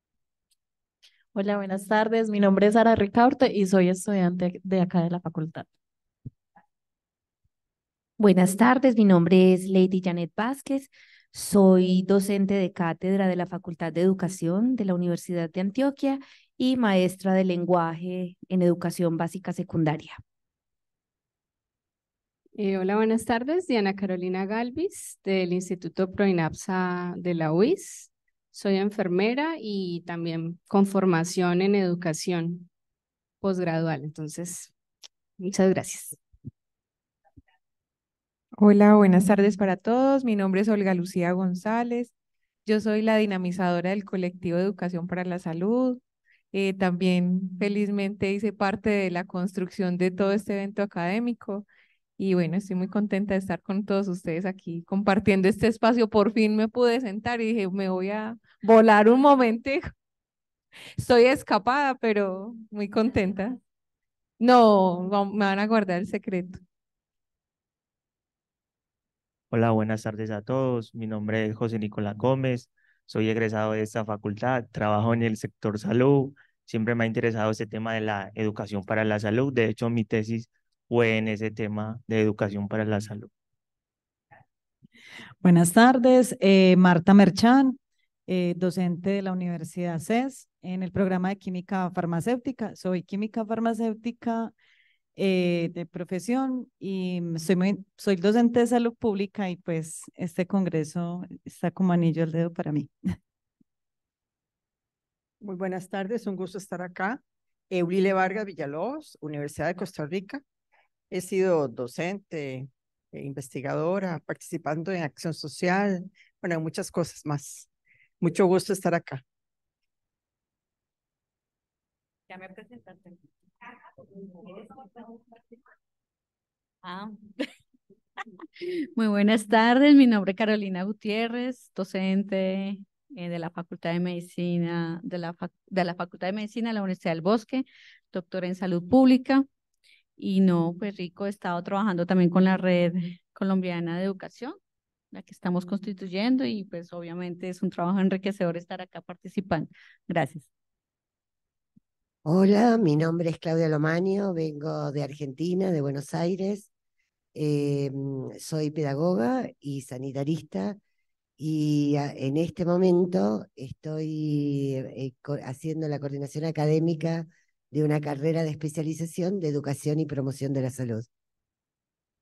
Hola, buenas tardes. Mi nombre es Sara Ricaurte y soy estudiante de acá de la facultad. Buenas tardes, mi nombre es Lady Janet Vázquez. Soy docente de cátedra de la Facultad de Educación de la Universidad de Antioquia y maestra de lenguaje en educación básica secundaria. Eh, hola, buenas tardes. Diana Carolina Galvis del Instituto Proinapsa de la UIS. Soy enfermera y también con formación en educación posgradual. Entonces, muchas gracias. Hola, buenas tardes para todos. Mi nombre es Olga Lucía González. Yo soy la dinamizadora del colectivo Educación para la Salud. Eh, también felizmente hice parte de la construcción de todo este evento académico y bueno, estoy muy contenta de estar con todos ustedes aquí compartiendo este espacio. Por fin me pude sentar y dije, me voy a volar un momento. Estoy escapada, pero muy contenta. No, me van a guardar el secreto. Hola, buenas tardes a todos. Mi nombre es José Nicolás Gómez. Soy egresado de esta facultad. Trabajo en el sector salud. Siempre me ha interesado este tema de la educación para la salud. De hecho, mi tesis fue en ese tema de educación para la salud. Buenas tardes, eh, Marta Merchán, eh, docente de la Universidad CES en el programa de química farmacéutica. Soy química farmacéutica eh, de profesión y soy, soy docente de salud pública y pues este congreso está como anillo al dedo para mí. Muy buenas tardes, un gusto estar acá. Eurile Vargas Villalobos, Universidad de Costa Rica. He sido docente eh, investigadora, participando en acción social, bueno, muchas cosas más. Mucho gusto estar acá. Ya me presentaste. Ah. Muy buenas tardes, mi nombre es Carolina Gutiérrez, docente eh, de la Facultad de Medicina de la, de la Facultad de Medicina de la Universidad del Bosque, doctora en salud pública. Y no, pues rico, he estado trabajando también con la red colombiana de educación, la que estamos constituyendo y pues obviamente es un trabajo enriquecedor estar acá participando. Gracias. Hola, mi nombre es Claudia Lomaño, vengo de Argentina, de Buenos Aires. Eh, soy pedagoga y sanitarista y en este momento estoy eh, haciendo la coordinación académica de una carrera de especialización de educación y promoción de la salud.